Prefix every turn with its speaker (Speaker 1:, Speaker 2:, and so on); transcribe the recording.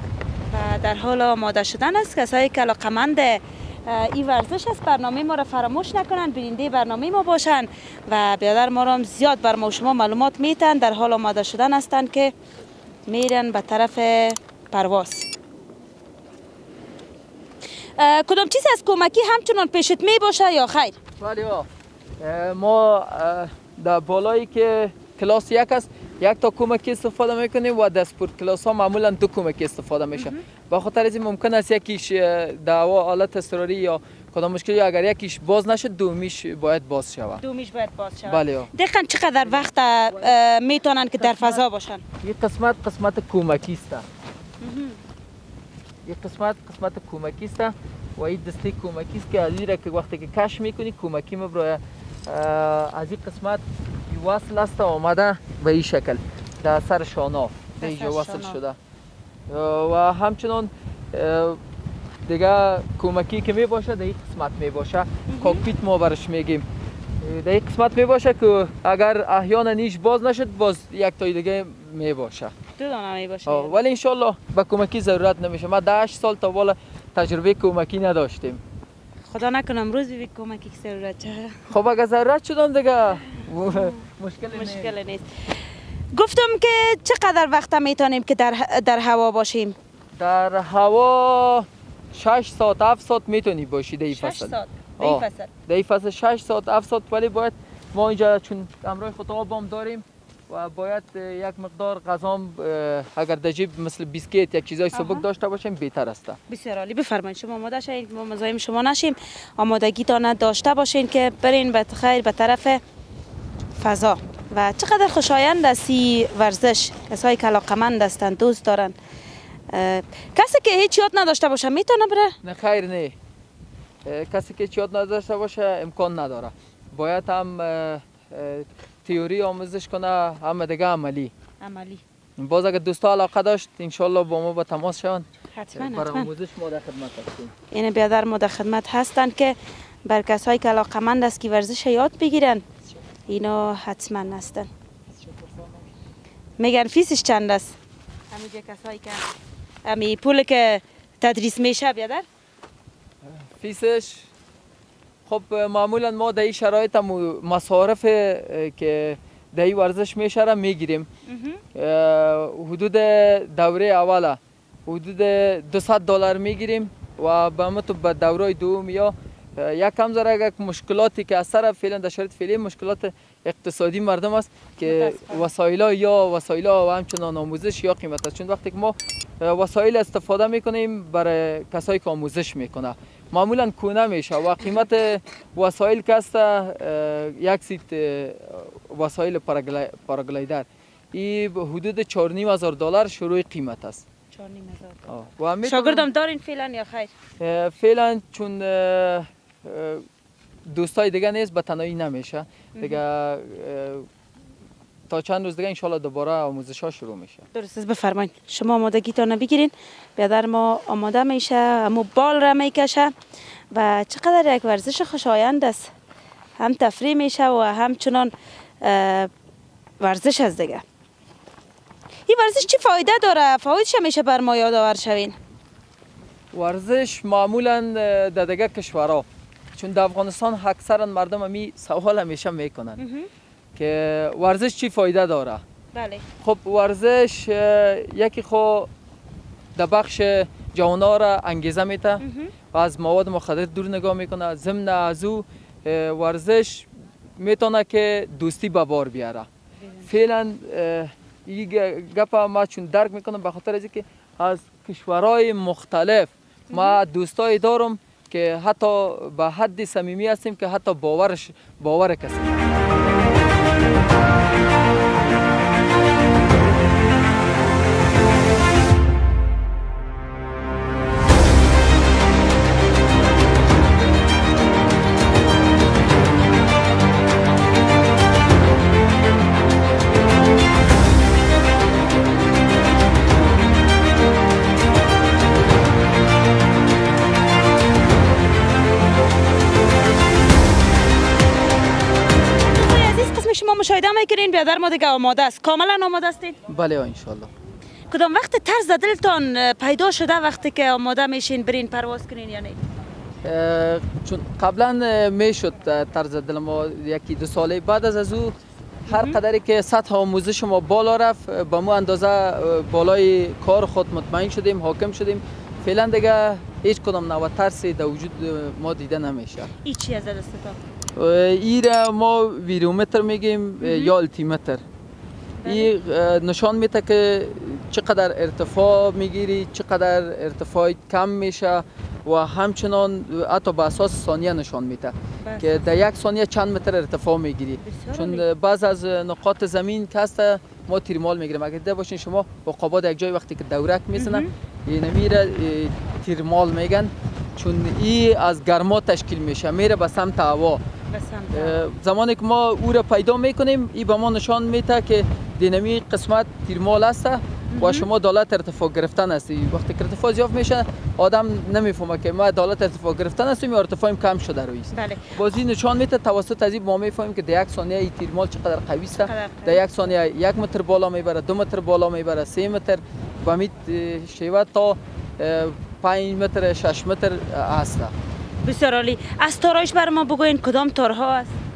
Speaker 1: در حال آماده شدن است کسایی که علاقمند این ورزش است. برنامه ما را فراموش نکنند بیننده برنامه ما باشند و بیادر ما را زیاد بر ما شما معلومات میتن در حال آماده شدن هستند که میرن به طرف پرواز. کدام چیزی از کمکی همچنان پیشت می باشه یا خیر؟
Speaker 2: بله ما در بالایی که کلاس یک است یک تا کمکی استفاده می‌کنیم و در سپورت کلاس ها معمولا دو کمکی استفاده میشه. با خاطر از ممکن است یکیش دعوا حالت اضطراری یا کدام مشکلی اگر یکیش باز نشه دومیش باید باز شود.
Speaker 1: دومیش باید باز شود.
Speaker 2: بله
Speaker 1: دقیقا چقدر وقت می‌تونن که در فضا باشن؟
Speaker 2: این قسمت قسمت کمکی است این قسمت قسمت کمکی است و این دسته کمکی است که از که وقتی که کش می‌کنی کمکی مبرای. از این قسمت وصل است آمده به این شکل. در سر شانا اینجا وصل شده. و همچنان دیگه کمکی که می باشه در این قسمت می باشه کاکپیت ما برش میگیم. در این قسمت می باشه که اگر احیانا نیش باز نشد باز یک تای دیگه می باشه
Speaker 1: دو دانه می باشه
Speaker 2: ولی انشالله به کمکی ضرورت نمیشه. ما ده سال تا بالا تجربه کمکی نداشتیم.
Speaker 1: خدا نکنم روز بی کمکی که ضرورت. چه
Speaker 2: خب اگه ضرورت شدن دیگه مشکل نیست.
Speaker 1: مشکل نیست. گفتم که چقدر وقت می‌تونیم که در, در هوا باشیم؟
Speaker 2: در هوا 6 ساعت 7 ساعت می‌تونی باشی در این
Speaker 1: 6
Speaker 2: فصل.
Speaker 1: ساعت
Speaker 2: آه.
Speaker 1: فصل.
Speaker 2: در این فصل 6 ساعت 7 ساعت. ولی باید ما اینجا چون همراه خود آب هم داریم و باید یک مقدار غذا اگر در جیب مثل بیسکیت یک چیزای. سبک داشته باشیم بهتر است.
Speaker 1: بسیار عالی. بفرمایید. شما آماده شید ما مزاحم شما نشیم. آمادگی تان داشته باشین که برین به خیر به طرف فضا. و چقدر خوشایند است این ورزش؟ کسایی که علاقمند هستند دوست دارن کسی که هیچ یاد نداشته باشه می‌تونه بره؟
Speaker 2: نه خیر نه. کسی که یاد نداشته باشه امکان نداره. باید هم تئوری آموزش کنه هم دیگه عملی.
Speaker 1: عملی.
Speaker 2: باز اگر دوستا علاقه داشت انشالله با ما با تماس شون
Speaker 1: حتما
Speaker 2: برای
Speaker 1: حتما.
Speaker 2: آموزش ما در خدمت هستیم.
Speaker 1: این بیادر ما در خدمت هستند که بر کسایی که علاقمند است که ورزش یاد بگیرن اینا حتما هستن. میگن فیسش چند است؟ همینجا کسایی که امی پول که تدریس میشه بیادر
Speaker 2: فیسش؟ خب معمولا ما در این شرایط مصارف که در این ورزش میشه را می‌گیریم. حدود دوره اوله حدود 200 دلار می‌گیریم و به متو به دوره دوم یا یک کم ذره یک مشکلاتی که از سر فعلا در شرایط فعلی مشکلات اقتصادی مردم است که. وسایل یا وسایل و همچنان آموزش یا قیمت است. چون وقتی که ما وسایل استفاده می‌کنیم برای کسایی که آموزش می‌کنه. معمولا کونه میشه و قیمت وسایل که است یک سیت وسایل پاراگلای- پاراگلایدر. این به حدود 4.5 هزار دلار شروع قیمت است.
Speaker 1: شاگردم دارین فعلا یا خیر؟
Speaker 2: فعلا چون دوستای دیگه نیست به تنهایی نمیشه. دیگه تا چند روز دیگه انشالله دوباره آموزش ها شروع میشه.
Speaker 1: درست است بفرمایید. شما آمادگی تان بگیرین بیادر ما آماده میشه امو بال را می‌کشه و چقدر یک ورزش خوشایند است. هم تفریح میشه و همچنان اه، ورزش است دیگه. این ورزش چی فایده داره؟ فوایدش میشه بر ما یادآور شوین.
Speaker 2: ورزش معمولا در دیگه کشورها. چون در افغانستان اکثرا مردم همی سوال همیشه می‌کنن. که ورزش چی فایده داره؟
Speaker 1: بله.
Speaker 2: خب ورزش یکی خو در بخش جوانا را انگیزه میته. و از مواد مخدر دور نگاه می‌کنه. ضمن از او ورزش می‌تونه که دوستی به بار بیاره. فعلا اه، این گپ ما چون درک می‌کنم به خاطر از اینکه از کشورهای مختلف ما دوستایی دارم که حتی به حد صمیمی هستیم که حتی باورش باور کسی.
Speaker 1: شما مشاهده می‌کنین. بیادر ما دیگه آماده است. کاملا آماده استین
Speaker 2: بله انشالله
Speaker 1: کدام وقت طرز دلتان پیدا شده وقتی که آماده میشین برین پرواز کنین یا نه؟
Speaker 2: چون قبلا می‌شد طرز دل ما یکی دو ساله بعد از از او هر قدری که سطح آموزش ما بالا رفت با مو اندازه بالای کار خود مطمئن شدیم حاکم شدیم. فعلا دیگه هیچ کدام نوع ترسی در وجود ما دیده نمیشه.
Speaker 1: ای چی از دستتان.
Speaker 2: اه، ای را ما ویرومتر میگیم یا التیمتر این اه، نشان میده که چقدر ارتفاع می‌گیری چقدر ارتفاع کم میشه و همچنان حتی به اساس ثانیه نشان میده
Speaker 1: بس.
Speaker 2: که در یک ثانیه چند متر ارتفاع می‌گیری. چون. بعض از نقاط زمین که هست ما تیرمال می‌گیریم. اگر دیده باشین شما عقابات یک جای وقتی که دورک می‌زنن این میره اه، تیرمال میگن. چون این از گرما تشکیل میشه میره به سمت هوا. زمانی که ما او را پیدا می‌کنیم این به ما نشان میده که دینمی قسمت تیرمال است. و شما دولت ارتفاع گرفتن هستی وقتی که ارتفاع زیاد میشه آدم نمی‌فهمه که ما دولت ارتفاع گرفتن هستیم یا ارتفاعیم کم شده روی است.
Speaker 1: بله.
Speaker 2: بازی نشان میده توسط از این ما می‌فهمیم که در یک ثانیه این تیرمال چقدر قوی است. در یک ثانیه یک متر بالا می‌بره دو متر بالا می‌بره سه متر و می شیوه تا اه، پنج متر شش متر هست.
Speaker 1: بسیار عالی. از تارایش بر ما بگوین کدام تارها است؟